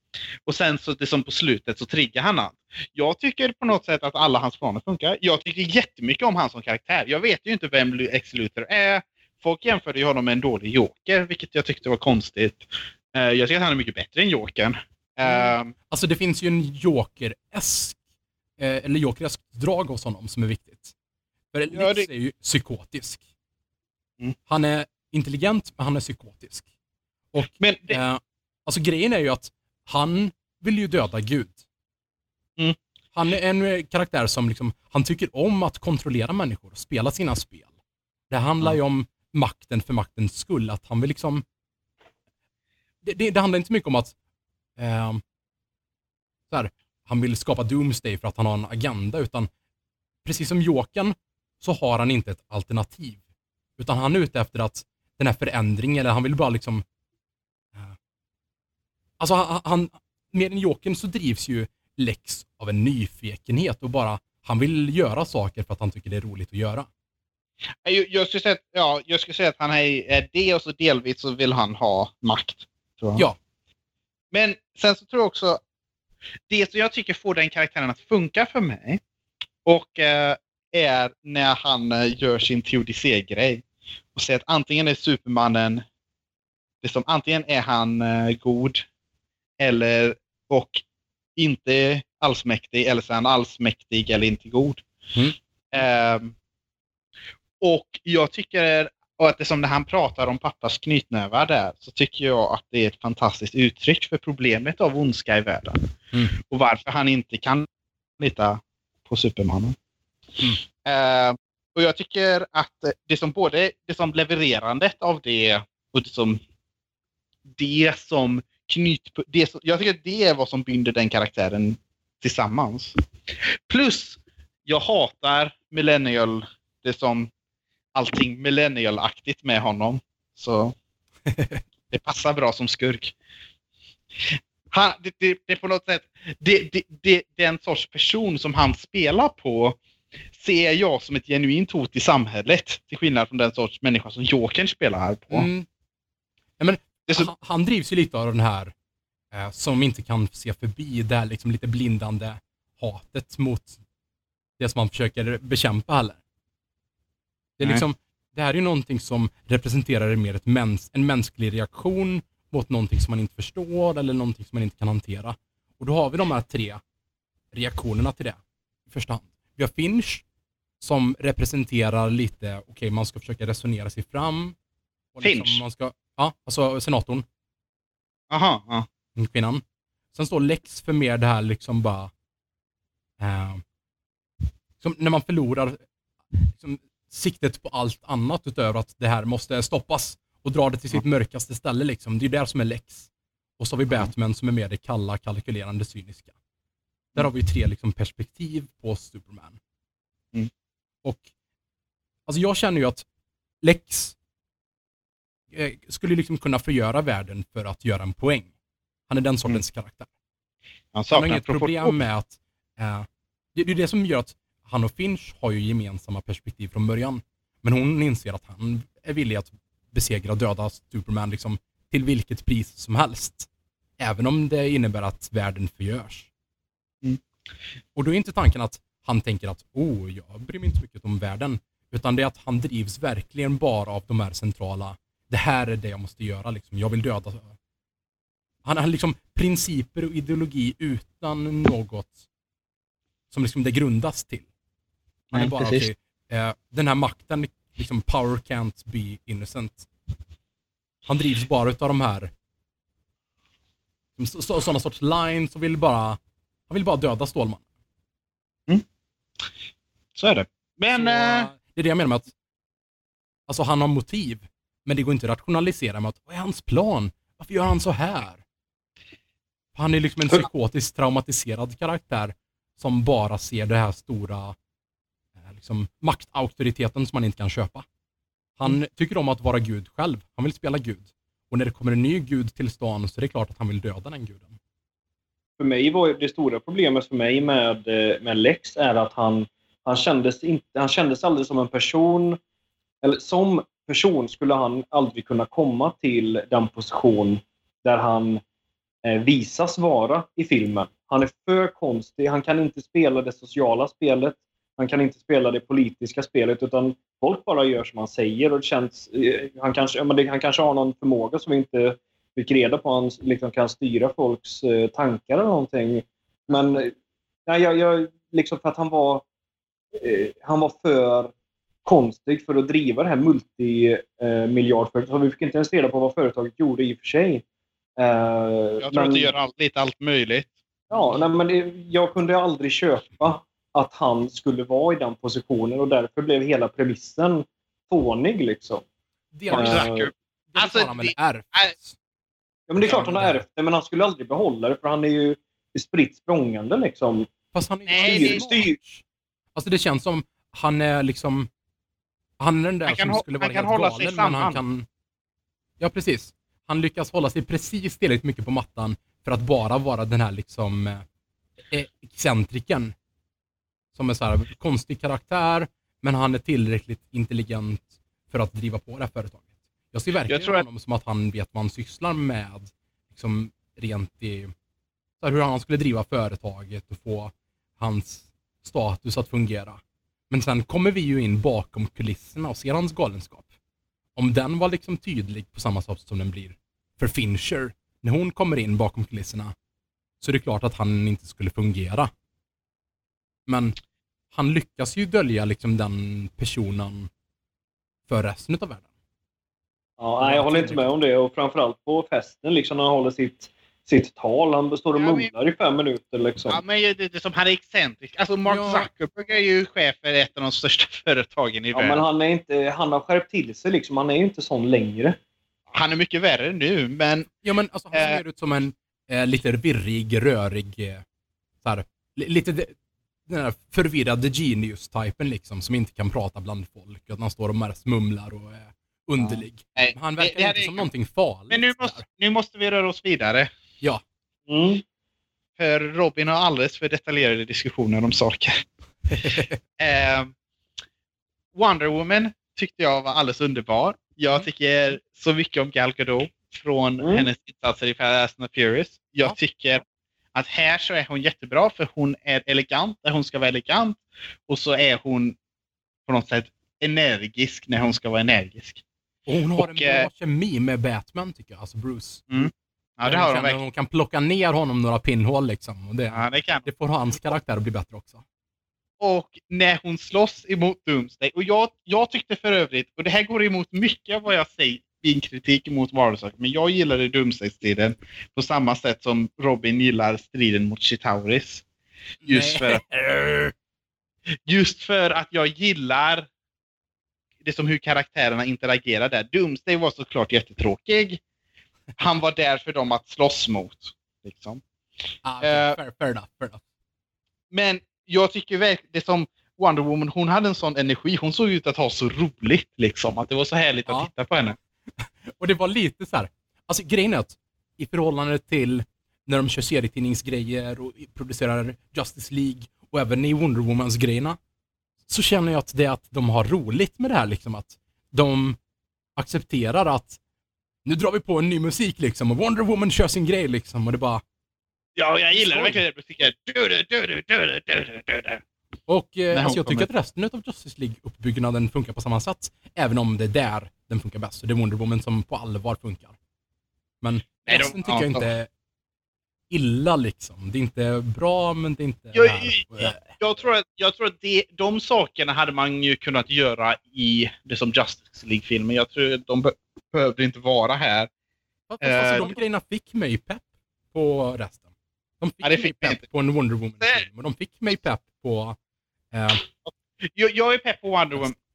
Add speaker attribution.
Speaker 1: Och sen så det som på slutet så triggar han allt. Jag tycker på något sätt att alla hans planer funkar. Jag tycker jättemycket om han som karaktär. Jag vet ju inte vem Lex Luthor är. Folk jämförde ju honom med en dålig Joker, vilket jag tyckte var konstigt. Eh, jag tycker att han är mycket bättre än Jokern.
Speaker 2: Mm.
Speaker 1: Eh,
Speaker 2: Alltså det finns ju en Joker-esk, eh, eller Joker-esk drag hos honom som är viktigt. För Lex
Speaker 1: Ja, det-
Speaker 2: är ju psykotisk.
Speaker 1: Mm.
Speaker 2: Han är intelligent, men han är psykotisk. Och
Speaker 1: men det,
Speaker 2: eh, alltså grejen är ju att han vill ju döda Gud.
Speaker 1: Mm.
Speaker 2: Han är en eh, karaktär som liksom, han tycker om att kontrollera människor och spela sina spel. Det handlar
Speaker 1: Ja.
Speaker 2: ju om makten för maktens skull, att han vill liksom... Det, det, det handlar inte så mycket om att ehm, så här, han vill skapa Doomsday för att han har en agenda, utan precis som Jokern så har han inte ett alternativ. Utan han är ute efter att den här förändringen, eller han vill bara liksom... eh, alltså han, han, mer än Jokern så drivs ju Lex av en nyfikenhet och bara, han vill göra saker för att han tycker det är roligt att göra.
Speaker 1: jag, jag, skulle säga att, ja, jag skulle säga att han är, det och så delvis så vill han ha makt.
Speaker 2: Ja.
Speaker 1: Men sen så tror jag också, det som jag tycker får den karaktären att funka för mig och eh, är när han eh, gör sin teodicé-grej och säger att antingen är Supermannen, det som, antingen är han eh, god eller och inte allsmäktig eller så är han allsmäktig eller inte god.
Speaker 2: Mm.
Speaker 1: Ehm, och jag tycker och att det som när han pratar om pappas knytnävar där så tycker jag att det är ett fantastiskt uttryck för problemet av ondska i världen.
Speaker 2: Mm.
Speaker 1: Och varför han inte kan lita på Supermannen.
Speaker 2: Mm.
Speaker 1: Eh, och jag tycker att det som både det som levererandet av det och det som det som knyt, det, jag tycker att det är vad som binder den karaktären tillsammans. Plus, jag hatar millennial, det som allting millennial-aktigt med honom. Så det passar bra som skurk. Han, det, det, det på något sätt, det, det, det, den sorts person som han spelar på ser jag som ett genuint hot i samhället. Till skillnad från den sorts människa som Jokern spelar här på.
Speaker 2: Mm. Ja, men,
Speaker 1: så-
Speaker 2: han, han drivs ju lite av den här eh, som inte kan se förbi det här liksom lite blindande hatet mot det som han försöker bekämpa heller. Det, är
Speaker 1: Nej.
Speaker 2: liksom, det här är ju någonting som representerar mer ett mäns, en mänsklig reaktion mot någonting som man inte förstår eller någonting som man inte kan hantera. Och då har vi de här tre reaktionerna till det i första hand. Vi har Finch som representerar lite, okej man ska försöka resonera sig fram. Och liksom
Speaker 1: Finch?
Speaker 2: Man ska, ja, alltså senatorn,
Speaker 1: Aha, ja.
Speaker 2: kvinnan. Sen står Lex för mer det här liksom bara, eh, som när man förlorar liksom, siktet på allt annat utöver att det här måste stoppas och dra det till sitt mörkaste ställe. Liksom. Det är det som är Lex. Och så har vi Batman som är mer det kalla, kalkylerande, cyniska. Där har vi tre liksom, perspektiv på Superman.
Speaker 1: Mm.
Speaker 2: Och alltså jag känner ju att Lex eh, skulle liksom kunna förgöra världen för att göra en poäng. Han är den sortens karaktär.
Speaker 1: Han
Speaker 2: Han har inget problem med att... Eh, det, det är det som gör att han och Finch har ju gemensamma perspektiv från början. Men hon inser att han är villig att besegra döda Superman liksom, till vilket pris som helst. Även om det innebär att världen förgörs.
Speaker 1: Mm.
Speaker 2: Och då är inte tanken att han tänker att oh, jag bryr mig inte så mycket om världen. Utan det är att han drivs verkligen bara av de här centrala, det här är det jag måste göra, liksom. jag vill döda. Han har liksom principer och ideologi utan något som liksom det grundas till. Han
Speaker 1: Nej,
Speaker 2: är bara,
Speaker 1: precis.
Speaker 2: okej, eh, den här makten, liksom power can't be innocent. Han drivs bara utav de här så, sådana sorts lines och vill bara, han vill bara döda Stålman.
Speaker 1: Så är det. Men...
Speaker 2: Så,
Speaker 1: eh,
Speaker 2: det är det jag menar med att alltså, han har motiv, men det går inte att rationalisera med att vad är hans plan? Varför gör han så här? Han är liksom en psykotiskt traumatiserad karaktär som bara ser det här stora eh, liksom, maktauktoriteten som man inte kan köpa. Han
Speaker 1: Mm.
Speaker 2: tycker om att vara gud själv. Han vill spela gud. Och när det kommer en ny gud till stan så är det klart att han vill döda den guden
Speaker 3: för mig var det stora problemet för mig med, eh, med Lex är att han, han, kändes inte, han kändes aldrig som en person, eller som person skulle han aldrig kunna komma till den position där han eh, visas vara i filmen. Han är för konstig, han kan inte spela det sociala spelet, han kan inte spela det politiska spelet, utan folk bara gör som han säger och det känns, eh, han, kanske, ja, men det, han kanske har någon förmåga som vi inte fick reda på. Han liksom kan styra folks eh, tankar eller någonting. Men eh, nej, jag, jag, liksom för att han var, eh, han var för konstig för att driva det här multimiljardföretaget. Vi fick inte ens reda på vad företaget gjorde i och för sig. Eh,
Speaker 1: jag tror att det gör allt, lite allt möjligt.
Speaker 3: Ja, nej, men det, jag kunde aldrig köpa att han skulle vara i den positionen och därför blev hela premissen fånig. Liksom.
Speaker 2: Delvis,
Speaker 3: Ja.
Speaker 2: delvis
Speaker 1: Alltså, det-
Speaker 2: ärvt.
Speaker 3: Ja, men det är klart han har ärvt det, men han skulle aldrig behålla det för han är ju spritt språngande. Liksom.
Speaker 2: Fast han är
Speaker 1: Nej,
Speaker 2: styr,
Speaker 3: det-
Speaker 2: styr. Alltså det känns som han är liksom... Han är den där som skulle vara helt
Speaker 1: hålla
Speaker 2: galen,
Speaker 1: sig
Speaker 2: men han kan... Ja, precis. Han lyckas hålla sig precis tillräckligt mycket på mattan för att bara vara den här liksom eh, excentriken. Som är så här konstig karaktär, men han är tillräckligt intelligent för att driva på det här företaget. Jag ser verkligen
Speaker 1: Jag tror att-
Speaker 2: honom som att han vet vad han sysslar med, liksom rent i så här, hur han skulle driva företaget och få hans status att fungera. Men sen kommer vi ju in bakom kulisserna och ser hans galenskap. Om den var liksom tydlig på samma sätt som den blir för Fincher, när hon kommer in bakom kulisserna, så är det klart att han inte skulle fungera. Men han lyckas ju dölja liksom den personen för resten av världen.
Speaker 3: Ja, nej, jag håller inte med om det. Och framförallt på festen, liksom, när han håller sitt, sitt tal. Han står och
Speaker 1: Ja, men-
Speaker 3: mumlar i fem minuter. Liksom.
Speaker 1: Ja, men det, det, som han är excentrisk. Alltså Mark
Speaker 2: Ja.
Speaker 1: Zuckerberg är ju chef för ett av de största företagen i
Speaker 3: Ja,
Speaker 1: världen.
Speaker 3: men han, är inte, han har skärpt till sig. Liksom. Han är ju inte sån längre.
Speaker 1: Han är mycket värre nu, men
Speaker 2: Ja, men alltså, han
Speaker 1: Eh.
Speaker 2: ser ut som en eh, lite virrig, rörig, eh, så här, li- lite de, den här förvirrade genius-typen liksom, som inte kan prata bland folk. Att han står och mest mumlar och är underlig.
Speaker 1: nej,
Speaker 2: Men han
Speaker 1: det-
Speaker 2: verkar
Speaker 1: det här
Speaker 2: inte
Speaker 1: är-
Speaker 2: som någonting farligt.
Speaker 1: Men nu måste, nu måste vi röra oss vidare.
Speaker 2: Ja,
Speaker 3: Mm.
Speaker 1: För Robin har alldeles för detaljerade diskussioner om saker. eh, Wonder Woman tyckte jag var alldeles underbar. Jag
Speaker 2: Mm.
Speaker 1: tycker så mycket om Gal Gadot från
Speaker 3: Mm.
Speaker 1: hennes insatser i Fast and the Furious. Jag
Speaker 2: Ja.
Speaker 1: tycker att här så är hon jättebra för hon är elegant där hon ska vara elegant. Och så är hon på något sätt energisk när hon ska vara energisk.
Speaker 2: Och hon har en
Speaker 1: Och,
Speaker 2: bra
Speaker 1: eh,
Speaker 2: kemi med Batman tycker jag, alltså Bruce.
Speaker 1: Ja, det har
Speaker 2: hon
Speaker 1: verkligen.
Speaker 2: att Hon kan plocka ner honom några pinnhål liksom. Och det,
Speaker 1: Ja, det kan
Speaker 2: det får hans karaktär att bli bättre också.
Speaker 1: och när hon slåss emot Doomsday. Och jag, jag tyckte för övrigt, och det här går emot mycket av vad jag säger min kritik mot Varulvsaker, men jag gillade Doomsday-striden på samma sätt som Robin gillar striden mot Chitauris. Just för, just för att jag gillar det som hur karaktärerna interagerar där. Doomsday var såklart jättetråkig. Han var där för dem att slåss mot. Liksom.
Speaker 2: Ah, okay,
Speaker 1: Eh,
Speaker 2: fair, fair enough, fair enough.
Speaker 1: Men jag tycker verkligen, det som Wonder Woman, hon hade en sån energi. Hon såg ut att ha så roligt liksom. Att det var så härligt
Speaker 2: Ja.
Speaker 1: att titta på henne.
Speaker 2: Och det var lite så här. Alltså grejen är att i förhållande till när de kör serietidningsgrejer och producerar Justice League och även i Wonder Womans grejerna så känner jag att det är att de har roligt med det här liksom att de accepterar att nu drar vi på en ny musik liksom och Wonder Woman kör sin grej liksom och det bara...
Speaker 1: Ja, jag gillar verkligen den musiken.
Speaker 2: Och eh, alltså, jag
Speaker 1: kommer.
Speaker 2: tycker att resten av Justice League-uppbyggnaden funkar på samma sätt. Även om det är där den funkar bäst. Så det är Wonder Woman som på allvar funkar. Men
Speaker 1: Nej,
Speaker 2: resten de, tycker
Speaker 1: ja,
Speaker 2: jag inte illa liksom. Det är inte bra men det är inte
Speaker 1: Jag, jag, jag tror att, jag tror att det, de sakerna hade man ju kunnat göra i det som Justice League-filmen. Jag tror att de be, behövde inte vara här.
Speaker 2: Fast, alltså,
Speaker 1: eh,
Speaker 2: de grejerna fick mig pepp på resten. De fick,
Speaker 1: Ja, det
Speaker 2: mig
Speaker 1: fick mig
Speaker 2: pepp
Speaker 1: inte.
Speaker 2: på en Wonder Woman-film och de fick mig pepp på eh,
Speaker 1: Jag, jag är pepp på Wonder Woman.